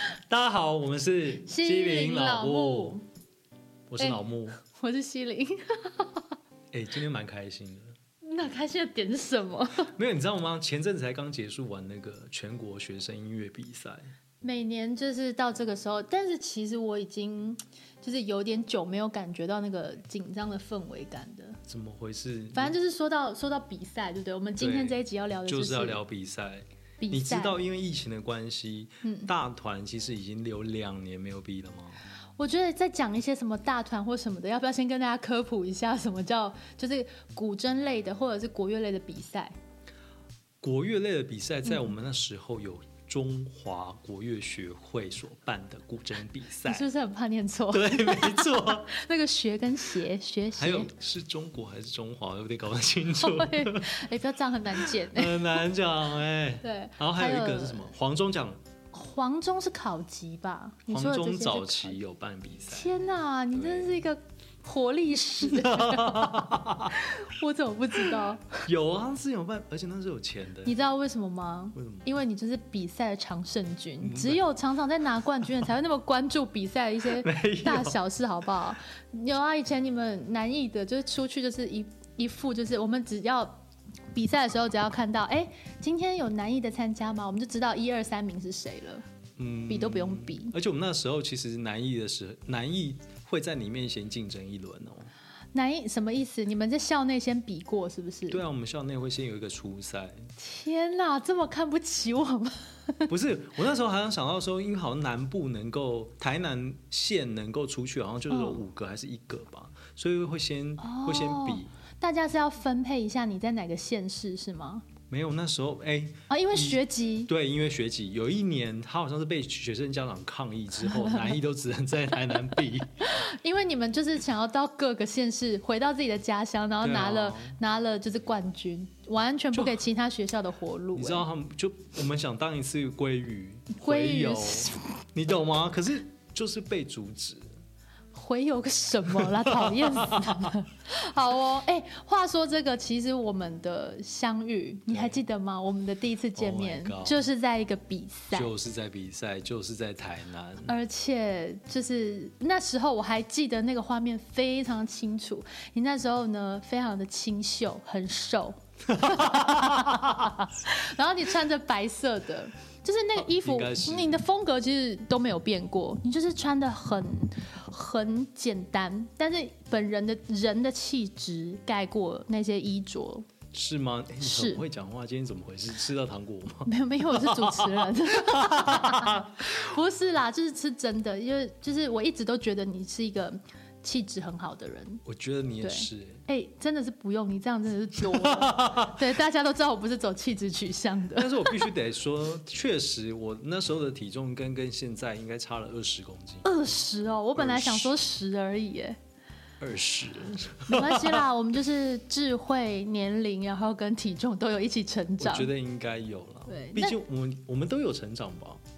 大家好，我们是西林老老木，我是老木。我是西林。 哎、今天蛮开心的。那开心的点是什么？没有，你知道吗？前阵子才刚结束完那个全国学生音乐比赛，每年就是到这个时候，但是其实我已经就是有点久没有感觉到那个紧张的氛围感的。怎么回事？反正就是说到说到比赛，对不对？我们今天对这一集要聊的嗯就是是要聊比赛。比赛。嗯你知道，因为疫情的关系，大团其实已经有两年没有比了吗？我觉得在讲一些什么大团或什么的，要不要先跟大家科普一下什么叫就是古筝类的或者是国乐类的比赛？国乐类的比赛在我们那时候有中华国乐学会所办的古筝比你赛，是不是很怕念错？对，没错。那个学跟鞋，学还有鞋。是中国还是中华，有点搞不 清楚， 哎、不要这样，很难剪哎、很难讲哎、对，然后还有一个是什么？黄忠奖，黄忠是考级吧？你黄说的这些忠是早考期有办比赛，天哪，你真是一个活历史！ 我怎么不知道？有啊，是有办，而且那是有钱的。你知道为什么吗？为什么？因为你就是比赛的常胜军，只有常常在拿冠军的才会那么关注比赛的一些 没有大小事，好不好？有啊，以前你们南艺的，就是出去就是一一副，就是我们只要比赛的时候，只要看到哎、今天有南艺的参加吗？我们就知道一二三名是谁了，嗯比都不用比。而且我们那时候其实南艺的时候，南艺会在你面前竞争一轮哦。南艺什么意思？你们在校内先比过是不是？对啊，我们校内会先有一个初赛，天哪，这么看不起我吗？不是我那时候好像想到说，因为好像南部能够台南县能够出去，好像就是有嗯五个还是一个吧，所以会先会先比。 大家是要分配一下你在哪个县市是吗？没有那时候哎、啊，因为学籍对，因为学籍有一年，他好像是被学生家长抗议之后，南艺都只能在台南比。因为你们就是想要到各个县市，回到自己的家乡，然后对啊拿了、拿了就是冠军，完全不给其他学校的活路、你知哎道他们就我们想当一次鲑鱼，鲑回鱼游，你懂吗？可是就是被阻 止。回有个什么啦？讨厌死了！好 哦，哎、话说这个，其实我们的相遇，你还记得吗？我们的第一次见 Oh my 面、 God 就是在一个比赛，就是在比赛，就是在台南。而且就是那时候我还记得那个画面非常清楚，你那时候呢非常的清秀，很 瘦，然后你穿着白色的，就是那个衣服应该，是你的风格其实都没有变过，你就是穿的很很简单，但是本人的人的气质盖过那些衣着，是吗？哎你是很会讲话，今天怎么回事？吃到糖果 吗？没有没有，我是主持 人，不是啦，就是是真的，因为就是我一直都觉得你是一个气质很好的人。我觉得你也对是、哎、真的是不用你这样，真的 是多了。对，大家都知道我不是走气质取向的。但是我必须得说，确实我那时候的体重跟跟现在应该差了二十公斤，二十哦，我本来想说十而已，哎，二十。没关系啦，我们就是智慧、年龄，然后跟体重都有一起成我长觉，得应该有了对，毕那竟我们我们都有成长吧。